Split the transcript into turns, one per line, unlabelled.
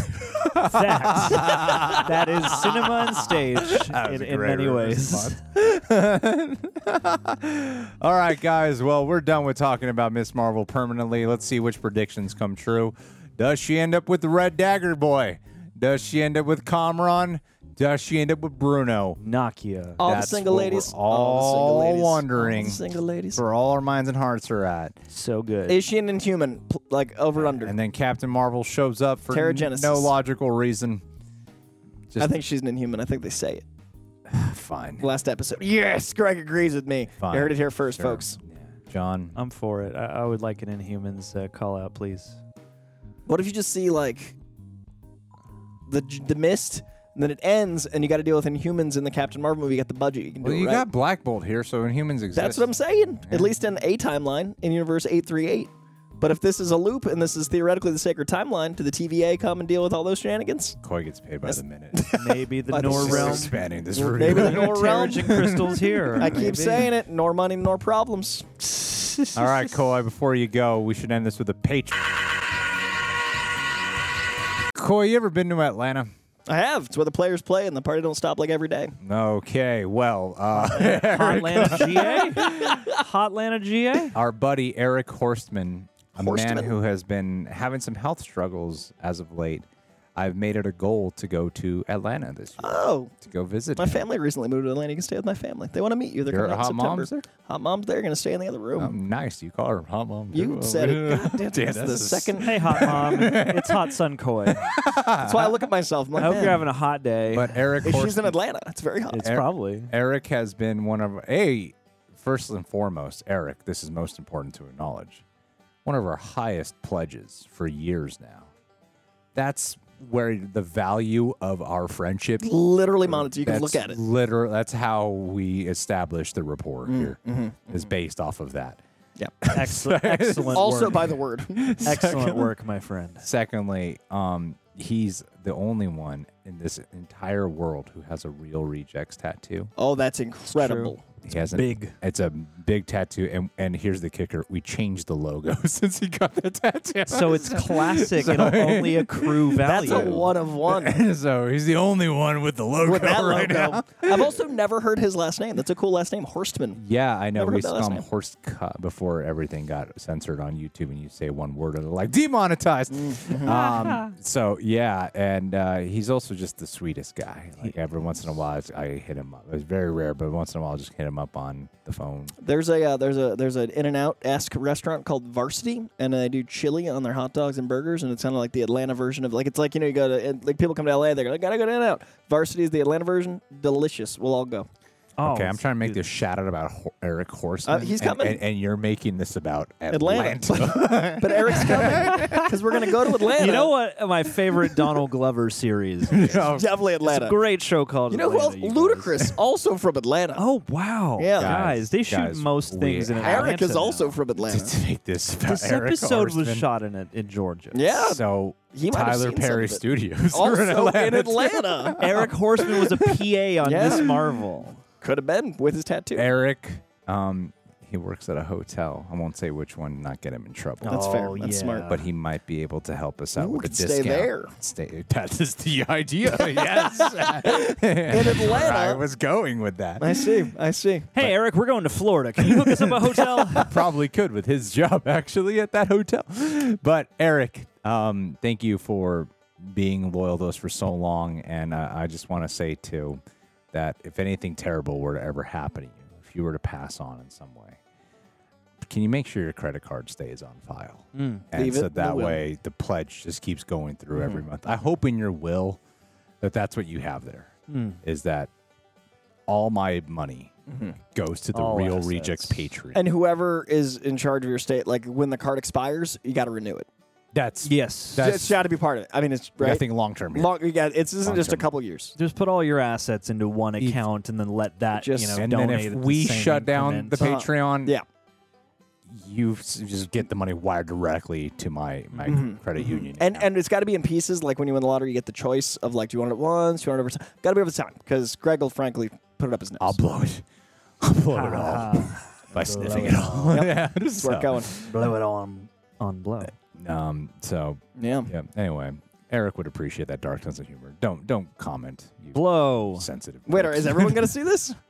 That, that is cinema on stage in, in many ways.
All right, guys. Well, we're done with talking about Miss Marvel permanently. Let's see which predictions come true. Does she end up with the Red Dagger Boy? Does she end up with Comron? Does she end up with Bruno?
Nokia.
All
That's
the single
what we're
ladies.
all
all the single ladies.
wondering.
All the single ladies.
Where all our minds and hearts are at.
So good.
Is she an inhuman? Pl- Like over under.
And then Captain Marvel shows up for
Terra
n-
Genesis.
no logical reason.
I
Just
think she's an inhuman. I think they say it.
fine.
Last episode. Yes, Greg agrees with me.
Fine.
You heard it here first,
Sure.
folks.
John.
I'm for it. I, I would like an Inhumans uh, call out, please.
What if you just see like the j- the mist, and then it ends, and you got to deal with inhumans in the Captain Marvel movie? You got the budget. You can do
Well,
it
you
right.
got Black Bolt here, so Inhumans exist.
That's what I'm saying. At least in a timeline in Universe eight three eight. But if this is a loop and this is theoretically the sacred timeline, do the TVA come and deal with all those shenanigans?
Koi gets paid by the minute.
Maybe the
But
Nor
it's
Just
realm.
expanding this
Maybe
room.
the Nor realm.
Terrigen crystals here.
I keep saying it. Nor money, nor problems.
All right, Koi, before you go, we should end this with a patron. Koi, you ever been to Atlanta?
I have. It's where the players play and the party don't stop like every day.
Okay, well, uh,
Hotlanta GA. Hotlanta GA.
our buddy Eric Horstman, a man
Horstman?
who has been having some health struggles as of late, I've made it a goal to go to Atlanta this year
Oh,
to go visit.
my
him.
family recently moved to Atlanta. You can stay with my family. They want to meet you. They're
Your
coming out in
hot
September.
moms there?
Hot moms there. Going to stay in the other room.
Oh, nice, you call her hot mom.
you
too.
said it. God
Damn,
damn, that's the
that's a s-
second.
Hey, hot mom. It's hot sun koi. I
That's why I look at myself. I'm like,
hope
"Man,
you're having a hot day.
But Eric,
if she's in
Horstman-
Atlanta. It's very hot.
it's
Eric-
probably.
Eric has been one of hey, first and foremost, Eric, this is most important to acknowledge. One of our highest pledges for years now. That's where the value of our friendship
Literally monitored. You can look
that's
at it.
Literally, that's how we establish the rapport
Mm,
here. Is
mm-hmm,
based off of that.
Yeah.
Excellent. Excellent
Also
work.
by the word.
Excellent work, my friend.
Secondly, um, he's the only one in this entire world who has a real rejects tattoo.
oh, that's incredible.
He has an-
big.
It's a big tattoo, and and here's the kicker: we changed the logo since he got the tattoo.
So it's classic. It'll only accrue value.
That's a one of one.
so he's the only one with the logo
With that
right
logo,
now.
I've also never heard his last name. That's a cool last name, Horstman.
Yeah, I know.
Never
We
heard that last
scum
name.
horse cut before everything got censored on YouTube, and you say one word and they're like demonetized.
Mm-hmm.
um, so yeah, and uh, he's also just the sweetest guy. Like every once in a while, it's- I hit him up. It's very rare, but once in a while, I just hit him up on the phone.
There's a uh, there's a there's an In and Out esque restaurant called Varsity, and they do chili on their hot dogs and burgers, and it's kind of like the Atlanta version of like it's like you know you go to and, like people come to LA, they're like gotta go to In and Out. Varsity is the Atlanta version, delicious. We'll all go.
Oh,
Okay, I'm
it's-
trying to make
dude,
this shouted about Ho- Eric Horseman.
Uh, he's
and-
coming.
and, and you're making this about Atlanta.
Atlanta. but, but Eric's coming because we're gonna go to Atlanta.
You know what? My favorite Donald Glover series. It's
Oh,
Definitely
a
Atlanta.
great show called.
You know who else?
Atlanta, you guys.
Ludacris, also from Atlanta.
Oh wow!
Yeah.
guys, they shoot
Guys,
most
we-
things in Atlanta.
Eric is
now.
also from Atlanta.
to make this about
This
Eric
episode was
Horstman.
shot in in Georgia.
Yeah,
So
He might have
Tyler
seen some
Perry
of it.
Studios are
also
in Atlanta.
in Atlanta.
Eric Horseman was a PA on
Yeah.
Miss Marvel.
Could have been with his tattoo.
Eric, um, he works at a hotel. I won't say which one, not get him in trouble.
That's fair.
Oh,
That's
yeah.
smart.
But he might be able to help us out
Ooh,
with a
could stay
discount.
there.
Stay- That is the idea. yes. in
Atlanta.
I was going with that.
I see. I see.
Hey, Eric, we're going to Florida. Can you hook us up a hotel?
probably could with his job actually at that hotel. But Eric, um, thank you for being loyal to us for so long, and uh, I just want to say too that if anything terrible were to ever happen to you, if you were to pass on in some way, can you make sure your credit card stays on file? And
Mm. Leave
so
it in the
that
will. Mm-hmm.
way the pledge just keeps going through every month. I hope in your will that that's what you have there is
Mm.
that all my money goes to the
All
real
assets.
rejects Patreon.
And whoever is in charge of your state, like when the card expires, you got to renew it.
That's
yes.
That- That's-
it's got to be part of it. I mean, it's right.
I think long term.
Long, you got, it's isn't just a
Long-term.
couple years.
Just put all your assets into one
Eat.
account and then let that
Just-
you know
and then
donate.
if
at the
we
same
shut down
increment.
the
increment.
Patreon,
Yeah.
you s- just get the money wired directly to my my credit
Mm-hmm.
union.
Mm-hmm. And
account.
and it's got to be in pieces. Like when you win the lottery, you get the choice of like, do you want it once? Do you want it over time? Got to be over time because Greg will frankly put it up his nose.
I'll blow it. I'll blow it all by sniffing it all. yeah,
That's where
so,
it going.
blow it on on blow.
Um. So
Yeah.
yeah. Anyway, Eric would appreciate that dark sense of humor. Don't don't comment. You
Blow
sensitive.
Wait,
pricks.
is everyone going to see this?